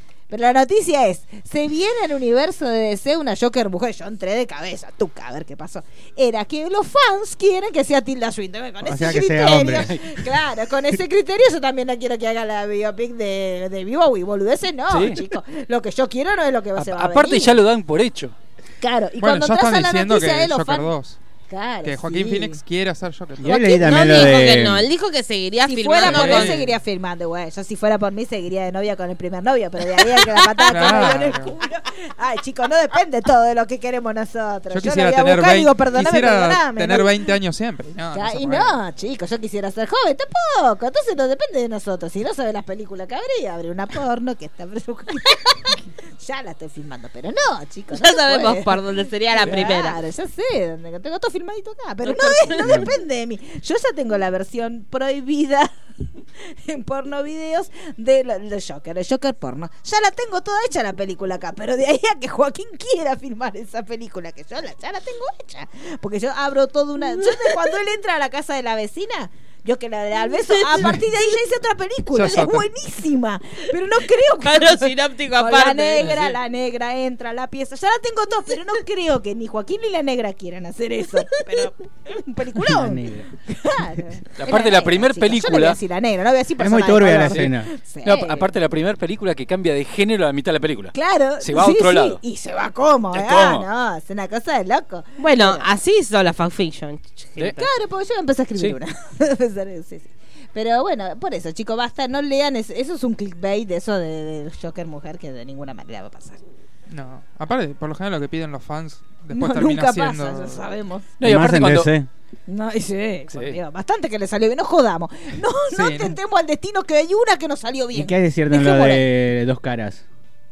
Pero la noticia es, se viene al universo de DC una Joker mujer. Yo entré de cabeza, tuca, a ver qué pasó. Era que los fans quieren que sea Tilda Swinton. Con O ese sea, que sea criterio. hombre. Claro, con ese criterio yo también no quiero que haga la biopic de, de Bowie. Boludeces no, Sí. chicos. Lo que yo quiero no es lo que se va a aparte venir. ya lo dan por hecho. Claro, y Bueno, cuando ya entras a están la diciendo noticia que de los Joker fans... 2. Claro, Que Joaquín sí. Phoenix quiere hacer Joker Yo 2. leí no también lo dijo que de. no, él dijo que seguiría Si filmando. fuera por con él, él. seguiría firmando, güey. Yo si fuera por mí, seguiría de novia con el primer novio, pero de ahí a que la patada que me dio en el Claro. culo. Ay, chicos, no depende todo de lo que queremos nosotros. Yo lo quisiera voy a tener buscar y digo, 20, perdóname, quisiera perdóname, tener ¿no? 20 años siempre. No, Ya, no se y puede. no, chicos, yo quisiera ser joven tampoco. Entonces no depende de nosotros. Si no sabe las películas que habría, abre una porno que está. ya la estoy filmando, pero no, chicos. no Ya se sabemos puede. por dónde sería la primera. Claro, ya sé, donde- tengo todo filmadito acá, pero no, es, no depende de mí. Yo ya tengo la versión prohibida en porno videos de, lo- de Joker, el Joker porno. Ya la tengo toda hecha la película acá, pero de ahí a que Joaquín quiera filmar esa película, que yo la, ya la tengo hecha. Porque yo abro toda una... Yo de cuando él entra a la casa de la vecina... Yo que la de al beso, a partir de ahí ya hice otra película, Ya es sota. buenísima, pero no creo que Claro, sináptico con aparte. La negra, Sí. la negra entra a la pieza. Ya la tengo dos, pero no creo que ni Joaquín ni la negra quieran hacer eso. Pero es un La peliculón. negra. Claro. Aparte, la negra, primer chicos. Yo no voy a película- decir la negra, no voy a decir Es muy persona de turbia la color. escena. Sí. No, ap- aparte la primera película que cambia de género a la mitad de la película. Claro. Se va a otro lado. Y se va como, Es ¿eh? como. Ah, no, es una cosa de loco. Bueno, así hizo la fanfiction. gente. Claro, porque yo empecé a escribir Sí. una. Empezar a- sí, sí. Pero bueno, por eso, chicos, basta, no lean. Eso, eso es un clickbait de eso de, de Joker mujer que de ninguna manera va a pasar. No. Aparte, por lo general lo que piden los fans después No, termina nunca siendo. pasa, lo sabemos. No, y Más aparte en cuando, DC. No, y sí, por Sí. Dios, bastante que le salió bien, no jodamos. No, no Sí. tentemos al destino que hay una que nos salió bien. ¿Y qué hay de cierto en lo Dejémoslo. de dos caras?